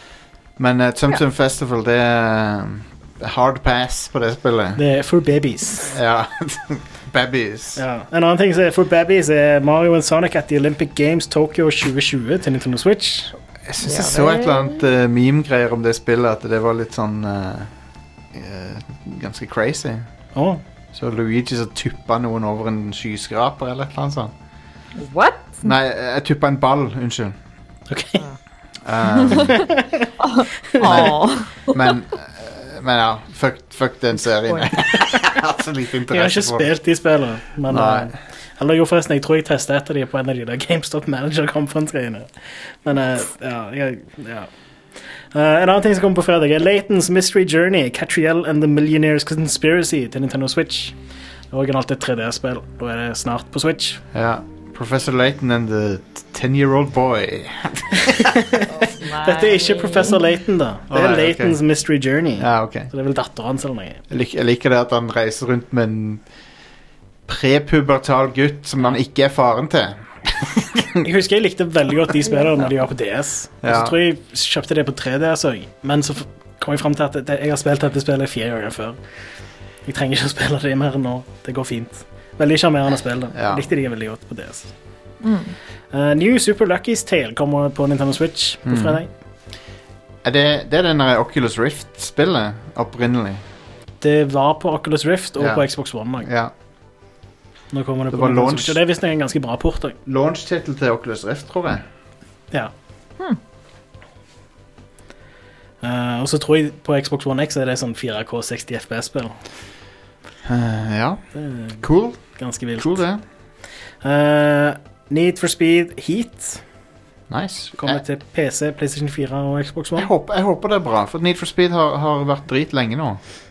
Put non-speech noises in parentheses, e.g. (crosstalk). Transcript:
Men uh, Tumtum Festival, det er eh, hard pass på det spillet. Det er for babies. Ja. (laughs) Babies. Ja. En annen ting som er for babies, er Mario and Sonic at the Olympic Games Tokyo 2020 til Nintendo Switch. Jeg syns jeg Ja, så et det- eller annet eh, meme-greier om det spillet, at det var litt sånn eh, eh, Ganske crazy. Å, Så Luigi så tuppa noen over en skyskraper eller et eller annet sånt. What? (laughs) Nei, eh, jeg tuppa en ball, unnskyld. ok. (laughs) Eh, Åh. men, eh, men ja, fuck, fuck den (laughs) serien. Oi. jeg har så lite (laughs) Jeg har ikke interesse for den. spilt de spillene. Men, Nei. eh, eller jo, forresten, jeg tror jeg testa et av de på en av de der (laughs) GameStop Manager Conference-greiene. Men eh, ja, jeg, ja. Eh, en annen ting som kommer på fredag, er Latens Mystery Journey, Catriel and the Millionaires Conspiracy til Nintendo Switch. Det er Originalt et 3D-spill. Da er det snart på Switch. Ja. Professor Layton and the Ten Year Old Boy. Dette er ikke Professor Laton, da. Å, Det er nei, ok. Latens Mystery Journey. Ja, ok. Så det er vel datteren hans eller noe. Jeg, lik, jeg liker det at han reiser rundt med en prepubertal gutt som han ikke er faren til. Jeg husker jeg likte veldig godt de spillene når de var på DS. Og så Ja. tror jeg jeg kjøpte det på 3DS òg, men så f- kom jeg fram til at det, jeg har spilt dette spillet fire ganger før. Jeg trenger ikke å spille det mer nå. Det går fint. Veldig sjarmerende spill. da. Ja. Jeg Likte de veldig godt på DS. Eh, New Super Lucky's Tale kommer på Nintendo Switch Mm. på fredag. Er det, det er den der Oculus Rift-spillet opprinnelig. Det var på Oculus Rift og Ja. på Xbox One. også. Ja. Nå kommer det, Det på var Nintendo launch. Switch, og det er visstnok en ganske bra port. også. Launch-tittel til Oculus Rift, tror jeg. Ja. Eh, og så tror jeg på Xbox One X er det sånn 4K 60 FPS-spill. Eh, ja. Det er Cool. ganske vilt. Cool, det. Eh, Need for Speed Heat Nice. kommer Jeg, til PC, PlayStation 4 og Xbox jeg, One. håper, jeg håper det er bra, for Need for Speed har, har vært drit lenge nå.